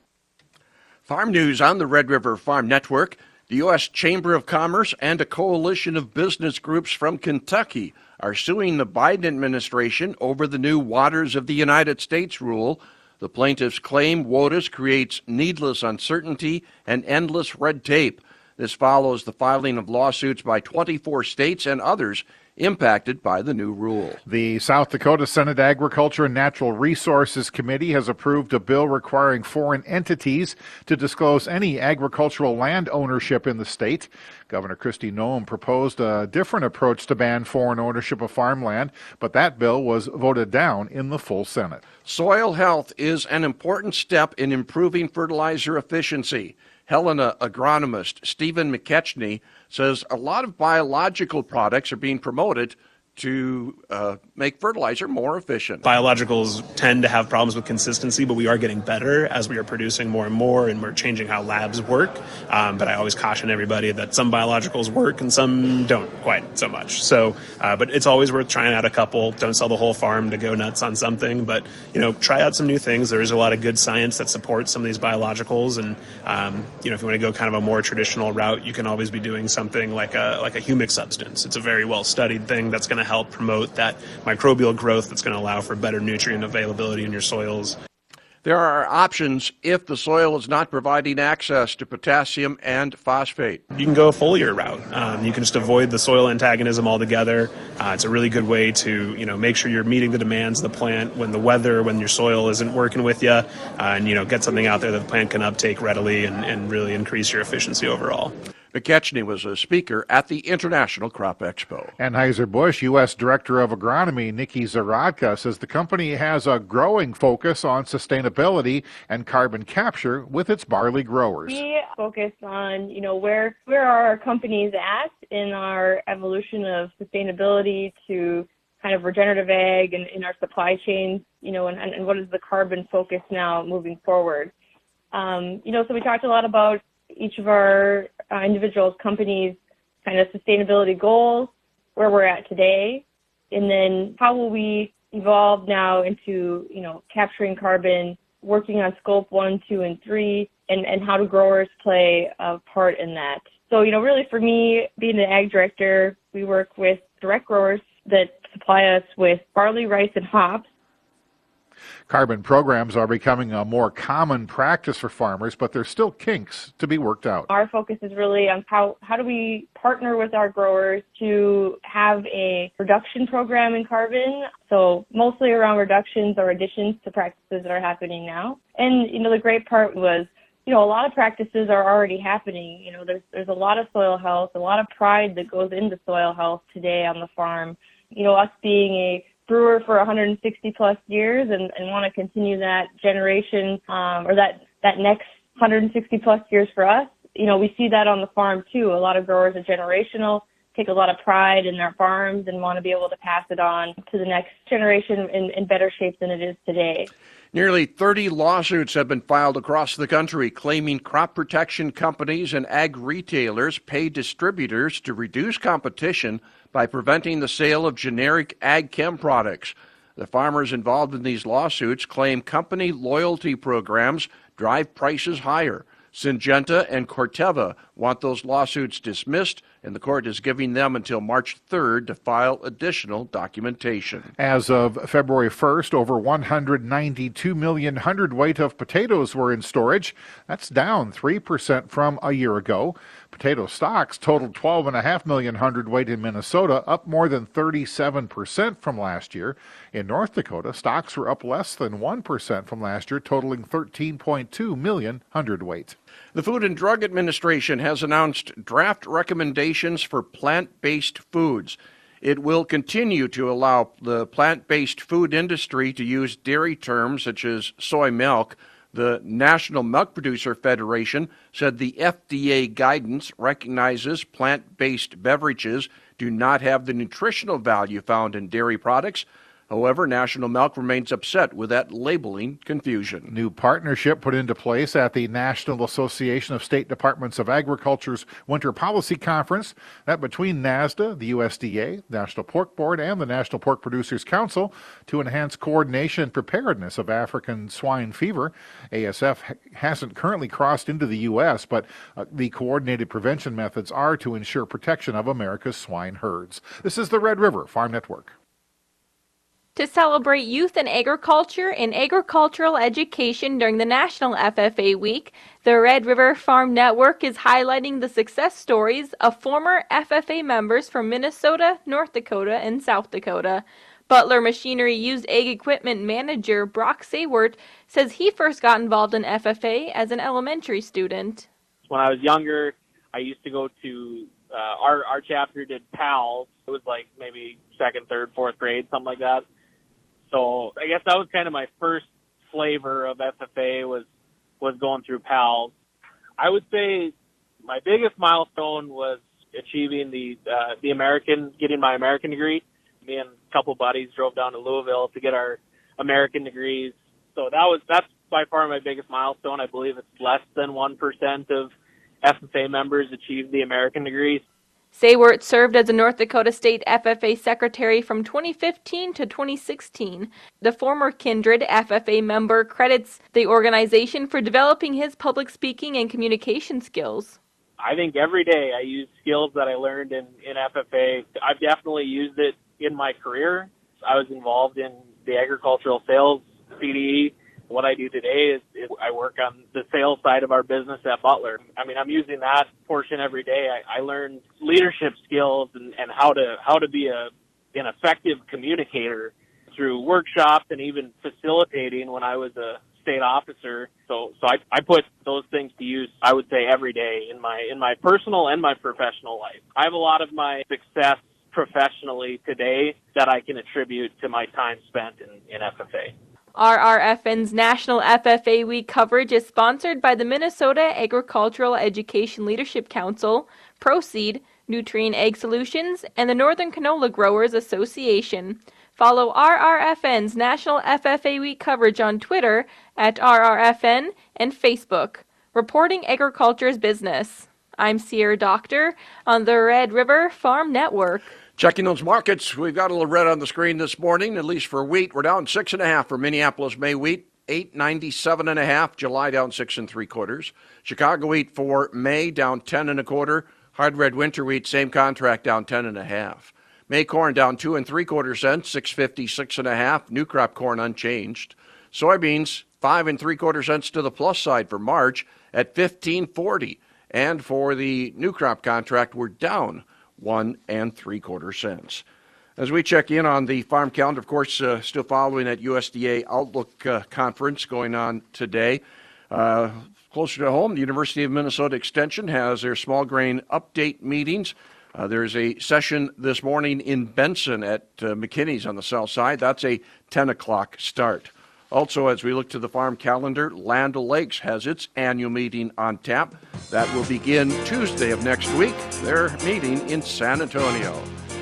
Farm news on the Red River Farm Network. The U.S. Chamber of Commerce and a coalition of business groups from Kentucky are suing the Biden administration over the new Waters of the United States rule. The plaintiffs claim WOTUS creates needless uncertainty and endless red tape. This follows the filing of lawsuits by 24 states and others impacted by the new rule. The South Dakota Senate Agriculture and Natural Resources Committee has approved a bill requiring foreign entities to disclose any agricultural land ownership in the state. Governor Kristi Noem proposed a different approach to ban foreign ownership of farmland, but that bill was voted down in the full Senate. Soil health is an important step in improving fertilizer efficiency. Helena agronomist Stephen McKechnie says a lot of biological products are being promoted to uh, make fertilizer more efficient. Biologicals tend to have problems with consistency, but we are getting better as we are producing more and more, and we're changing how labs work. Um, but I always caution everybody that some biologicals work and some don't quite so much. So, uh, but it's always worth trying out a couple. Don't sell the whole farm to go nuts on something, but you know, try out some new things. There is a lot of good science that supports some of these biologicals, and um, you know, if you want to go kind of a more traditional route, you can always be doing something like a like a humic substance. It's a very well studied thing that's going to help promote that microbial growth that's going to allow for better nutrient availability in your soils. There are options if the soil is not providing access to potassium and phosphate. You can go a foliar route. Um, you can just avoid the soil antagonism altogether. Uh, it's a really good way to you know make sure you're meeting the demands of the plant when the weather, when your soil isn't working with you, uh, and you know get something out there that the plant can uptake readily and, and really increase your efficiency overall. McKechnie was a speaker at the International Crop Expo. Anheuser-Busch U.S. Director of Agronomy Nikki Zaradka says the company has a growing focus on sustainability and carbon capture with its barley growers. We focus on, you know, where where are our companies at in our evolution of sustainability to kind of regenerative ag and in our supply chains, you know, and, and what is the carbon focus now moving forward. Um, you know, so we talked a lot about each of our uh, individuals, companies, kind of sustainability goals, where we're at today, and then how will we evolve now into, you know, capturing carbon, working on scope one, two, and three, and, and how do growers play a part in that. So, you know, really for me, being the ag director, we work with direct growers that supply us with barley, rice, and hops Carbon programs are becoming a more common practice for farmers, but there's still kinks to be worked out. Our focus is really on how, how do we partner with our growers to have a reduction program in carbon. So mostly around reductions or additions to practices that are happening now. And, you know, the great part was you know, a lot of practices are already happening. You know, there's there's a lot of soil health, a lot of pride that goes into soil health today on the farm. You know, us being a brewer for 160 plus years and, and want to continue that generation um, or that that next 160 plus years for us. You know, we see that on the farm too. A lot of growers are generational, take a lot of pride in their farms and want to be able to pass it on to the next generation in, in better shape than it is today. Nearly 30 lawsuits have been filed across the country claiming crop protection companies and ag retailers pay distributors to reduce competition by preventing the sale of generic ag chem products. The farmers involved in these lawsuits claim company loyalty programs drive prices higher. Syngenta and Corteva want those lawsuits dismissed, and the court is giving them until March 3rd to file additional documentation. As of February 1st, over 192 million hundredweight of potatoes were in storage. That's down 3% from a year ago. Potato stocks totaled 12.5 million hundredweight in Minnesota, up more than 37% from last year. In North Dakota, stocks were up less than 1% from last year, totaling 13.2 million hundredweight. The Food and Drug Administration has announced draft recommendations for plant based foods. It will continue to allow the plant based food industry to use dairy terms such as soy milk the National Milk Producer Federation said the FDA guidance recognizes plant based beverages do not have the nutritional value found in dairy products. However, National Milk remains upset with that labeling confusion. New partnership put into place at the National Association of State Departments of Agriculture's Winter Policy Conference, that between NASDA, the USDA, National Pork Board, and the National Pork Producers Council to enhance coordination and preparedness of African swine fever. ASF hasn't currently crossed into the U.S., but uh, the coordinated prevention methods are to ensure protection of America's swine herds. This is the Red River Farm Network. To celebrate youth and agriculture and agricultural education during the National FFA Week, the Red River Farm Network is highlighting the success stories of former FFA members from Minnesota, North Dakota, and South Dakota. Butler Machinery Used Ag Equipment Manager Brock Saywert says he first got involved in FFA as an elementary student. When I was younger, I used to go to uh, our our chapter did PALS. It was like maybe second, third, fourth grade, something like that. So I guess that was kind of my first flavor of FFA was was going through PALS. I would say my biggest milestone was achieving the uh, the American, getting my American degree. Me and a couple buddies drove down to Louisville to get our American degrees. So that was that's by far my biggest milestone. I believe it's less than one percent of FFA members achieve the American degree. Saywert served as a North Dakota State FFA secretary from 2015 to 2016. The former Kindred FFA member credits the organization for developing his public speaking and communication skills. I think every day I use skills that I learned in, in FFA. I've definitely used it in my career. I was involved in the agricultural sales CDE what I do today is, is, I work on the sales side of our business at Butler. I mean, I'm using that portion every day. I, I learn leadership skills and, and how to how to be a an effective communicator through workshops and even facilitating when I was a state officer. So so I, I put those things to use I would say every day in my in my personal and my professional life. I have a lot of my success professionally today that I can attribute to my time spent in, in FFA. RRFN's National FFA Week coverage is sponsored by the Minnesota Agricultural Education Leadership Council, Proseed, Nutrien Ag Solutions, and the Northern Canola Growers Association. Follow RRFN's National FFA Week coverage on Twitter at RRFN and Facebook. Reporting Agriculture's Business. I'm Sierra Doctor on the Red River Farm Network. Checking those markets, we've got a little red on the screen this morning, at least for wheat. We're down six and a half for Minneapolis May wheat, eight ninety seven and a half. July down six and three quarters. Chicago wheat for May down ten and a quarter. Hard red winter wheat, same contract, down ten and a half. May corn down two and three quarter cents, six fifty six and a half. New crop corn unchanged. Soybeans five and three quarter cents to the plus side for March at fifteen forty. And for the new crop contract, we're down one and three quarter cents. As we check in on the farm calendar, of course, uh, still following that USDA Outlook uh, conference going on today. Uh, closer to home, the University of Minnesota Extension has their small grain update meetings. Uh, there's a session this morning in Benson at uh, McKinney's on the south side. That's a 10 o'clock start. Also, as we look to the farm calendar, Land O'Lakes has its annual meeting on tap. That will begin Tuesday of next week. They're meeting in San Antonio.